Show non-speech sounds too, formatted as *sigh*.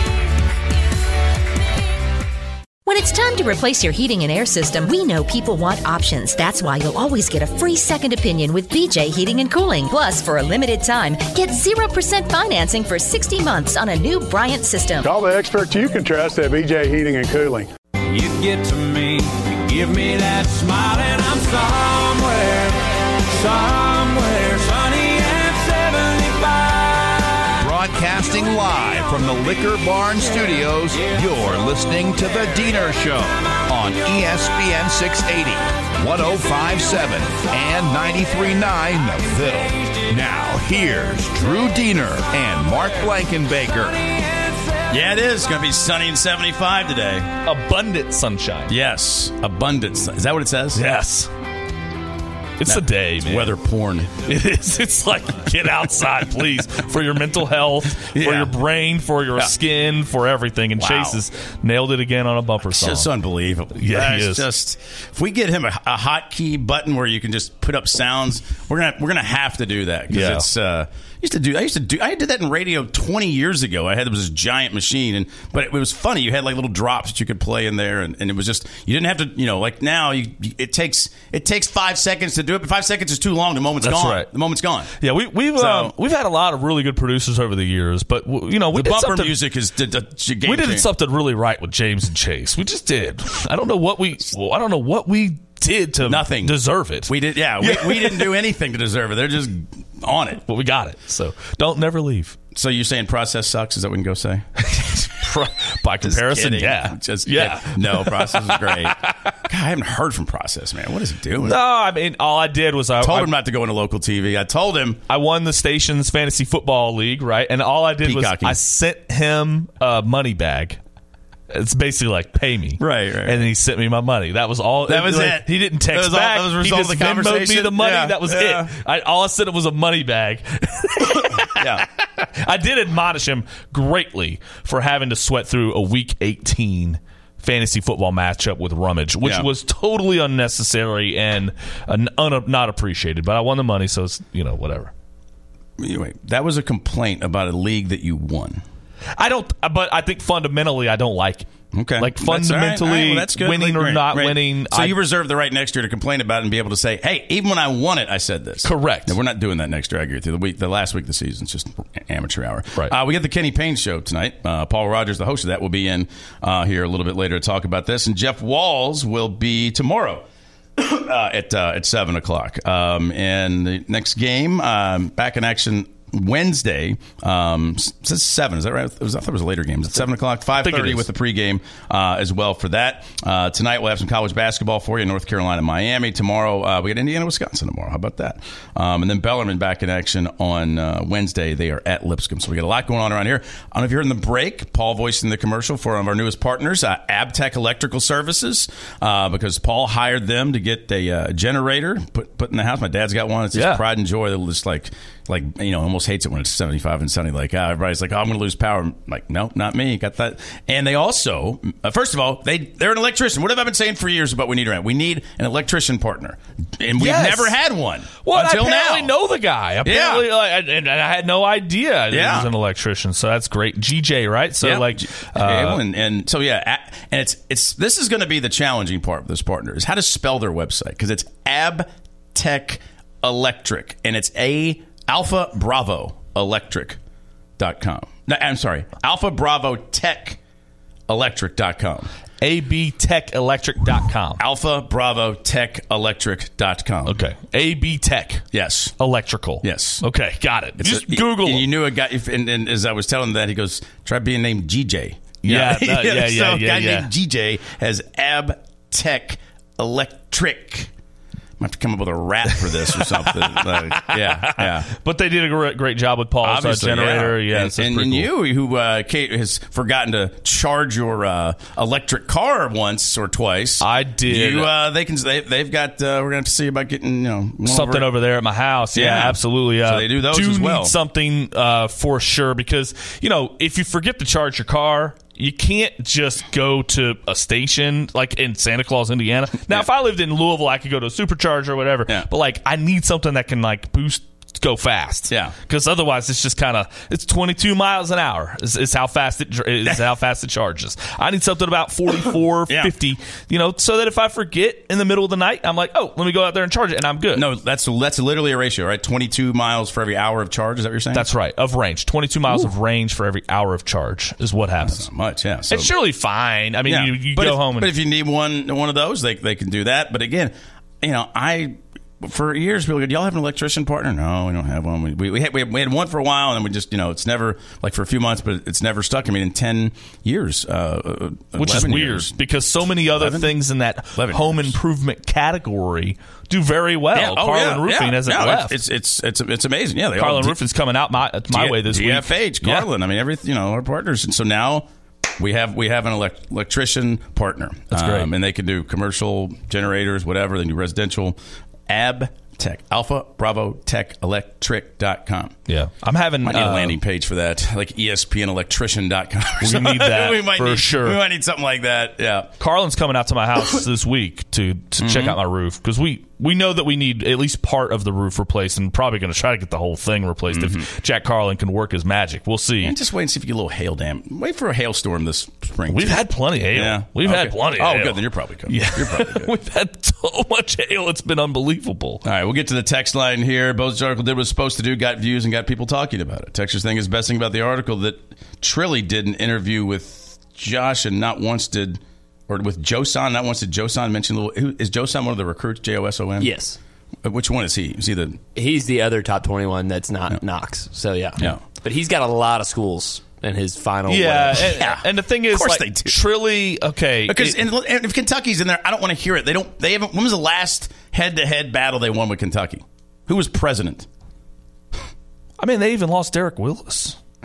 When it's time to replace your heating and air system, we know people want options. That's why you'll always get a free second opinion with BJ Heating and Cooling. Plus, for a limited time, get 0% financing for 60 months on a new Bryant system. Call the experts you can trust at BJ Heating and Cooling. You get to me, you give me that smile, and I'm somewhere, somewhere sunny at 75. Broadcasting live from the Liquor Barn Studios, you're listening to The Diener Show. on E ESPN 680, 1057, and 939 The Fiddle. Now, here's Drew Diener and Mark Blankenbaker. Yeah, it is. It's going to be sunny and 75 today. Abundant sunshine. Yes, abundance. Is that what it says? Yes. It's the day, It's man. weather porn. It is. *laughs* It's like get outside, please, for your mental health, for Yeah. your brain, for your Yeah. skin, for everything. And Wow. Chase has nailed it again on a bumper It's song. just unbelievable. Yeah, That's he is. just if we get him a, a hotkey button where you can just put up sounds, we're gonna we're gonna have to do that. 'cause Yeah. it's uh, I used to do I used to do I did that in radio twenty years ago. I had it was this giant machine, and but it was funny. You had like little drops that you could play in there, and, and it was just you didn't have to you know like now you it takes it takes five seconds to do it, but five seconds is too long. The moment's That's gone. right. The moment's gone. yeah, we, we've So- um, we've had a lot of really good producers over the years, but w- you know we The did bumper something- music is did, did, we did something really right with James and Chase. We just did. I don't know what we. Well, I don't know what we did to Nothing. deserve it. We did yeah. We, we didn't *laughs* do anything to deserve it. They're just on it. but we got it. So don't never leave. *laughs* So you're saying process sucks? Is that what you can go *laughs* say? Pro- By comparison, kidding. yeah, Just yeah. kidding. No, process is great. *laughs* God, I haven't heard from process, man. What is he doing? No, I mean, all I did was I told I, him not to go into local TV. I told him. I won the station's fantasy football league, right? And all I did Peacocking. was I sent him a money bag. It's basically like pay me, Right, right, right. And he sent me my money. That was all. That was like, it. He didn't That text was all- back. that was the he result of just the Venmo'd me conversation? the money. Yeah, that was yeah. it. I, all I sent him was a money bag. *laughs* Yeah, I did admonish him greatly for having to sweat through a week 18 fantasy football matchup with Rummage, which Yeah. was totally unnecessary and uh, un- not appreciated. But I won the money, so it's, you know, whatever. anyway, that was a complaint about a league that you won. I don't, but I think fundamentally, I don't like it. Okay, Like That's- all right, fundamentally, all right, well, that's good. winning or Great, not great. winning. So I, you reserve the right next year to complain about it and be able to say, "Hey, even when I won it, I said this." Correct. No, we're not doing that next year. I agree with you. The week, the last week of the season, it's just amateur hour. Right. Uh, we got the Kenny Payne show tonight. Uh, Paul Rogers, the host of that, will be in uh, here a little bit later to talk about this, and Jeff Walls will be tomorrow. *coughs* uh, at uh, at seven o'clock. Um, and the next game um, back in action Wednesday. Um, s- says seven. Is that right? It was- I thought it was a later game. It's seven o'clock, five think it thirty is. with the pregame uh, as well for that. Uh, tonight we'll have some college basketball for you. North Carolina, Miami. Tomorrow uh, we got Indiana, Wisconsin. Tomorrow, how about that? Um, and then Bellarmine back in action on uh, Wednesday. They are at Lipscomb. So we got a lot going on around here. I don't know if you heard in the break. Paul voiced in the commercial for one of our newest partners, uh, Abtech Electrical Services, uh, because Paul hired them to get a uh, generator put put in the house. My dad's got one. It's just Yeah. pride and joy. They'll just like like you know almost hates it when it's seventy five and sunny. Like ah, everybody's like, oh, I'm going to lose power. I'm like, no, not me. Got that. And they also, uh, first of all, they they're an electrician. What have I been saying for years about we need around? We need an electrician partner, and we've Yes. never had one well, until I apparently now. know the guy. Apparently, like, and, and I had no idea that he Yeah. was an electrician. So that's great. GJ, right? So Yeah. like, J- uh, Gable and, and so yeah, a- and it's it's this is going to be the challenging part of this partner is how to spell their website because it's Abtech Electric and it's a Alpha Bravo Electric dot com. No, I'm sorry, Alpha Bravo Tech Electric dot com. abtechelectric.com. Alpha Bravo Tech Electric dot com. Okay. AB Tech. Yes. Electrical. Yes. Okay, got it. It's Just a- Google. And them. you knew a guy, if- and, and as I was telling him that, he goes, try being named GJ. Yeah, *laughs* that- yeah, yeah, So a yeah, guy yeah. named GJ has Ab Tech Electric. I have to come up with a rap for this or something. *laughs* Like, yeah, yeah. but they did a great, great job with Paul's uh, Obviously, generator. Yeah, and, so it's and, pretty and cool. you, who uh, Kate has forgotten to charge your uh, electric car once or twice. I did. You, uh, they can. They, they've got. Uh, we're gonna have to see about getting you know one Something over there at my house, yeah, Yeah. absolutely. So Uh, they do those as well. need something uh, for sure because you know if you forget to charge your car, you can't just go to a station like in Santa Claus, Indiana. Now, if I lived in Louisville, I could go to a supercharger or whatever. Yeah. But like, I need something that can like boost, go fast. Yeah. because otherwise it's just kind of it's 22 miles an hour is, is how fast it is how fast it charges i need something about 44 *laughs* Yeah. 50 you know so that if i forget in the middle of the night i'm like oh let me go out there and charge it and i'm good No, that's that's literally a ratio, right? Twenty two miles for every hour of charge. Is that what you're saying? that's right of range 22 miles of range for every hour of charge is what happens not much. Yeah, so, it's surely fine i mean yeah. you, you but go if, home and but if you need one one of those, they they can do that. But again, you know, I for years, people go, "Do y'all have an electrician partner?" No, we don't have one. We we, we, had, we had- we had one for a while, and then we just you know it's never like for a few months, but it's never stuck. I mean, in ten years, uh, uh, which is 11 weird years. because so many other 11? things in that 11 home years. improvement category do very well. Yeah, oh, Carlin yeah, Roofing yeah, hasn't no, left. It's it's it's it's, it's amazing. Yeah, they all Carlin d- Roofing's coming out my my D- way this week. DFH, Yeah. Carlin. I mean, every you know our partners, and so now we have we have an elec- electrician partner. That's great. and they can do commercial generators, whatever. They can do residential. Ab Tech Alpha Bravo Tech Electric.com. Yeah, I'm having Might need a uh, landing page for that, like E ESPNElectrician.com. or We something. need *laughs* that we might for need, sure. We might need something like that. Yeah. Carlin's coming out to *coughs* my house this week to, to check Mm-hmm. out my roof because we, we know that we need at least part of the roof replaced and probably going to try to get the whole thing replaced Mm-hmm. if Jack Carlin can work his magic. We'll see. And just wait and see if you get a little hail dam. Wait for a hailstorm this spring. We've too. had plenty of hail. Yeah. We've had Okay. plenty. Of Oh, hail. good. Then you're probably good. Yeah, You're *laughs* probably good. we've had so much hail. It's been unbelievable. All right, we'll get to the text line here. Bozo's article did what it was supposed to do, got views, and got people talking about it. Texter's thing is best thing about the article that Trilly did an interview with Josh and not once did, or with Joson, not once did Joson mention little. Who, is Joson one of the recruits? J O S O N? Uh, Yes. Which one is he? Is he the. He's the other top 21 that's not Knox. So, yeah. Yeah. But he's got a lot of schools in his *laughs* final. Yeah, whatever. Uh, *laughs* and, and the thing is, course like, they do. Trilly. Okay, Because it- and, and if Kentucky's in there, I don't want to hear it. They don't. They haven't. When was the last head-to-head battle they won with Kentucky? Who was president? I mean, they even lost Derek *laughs* Willis,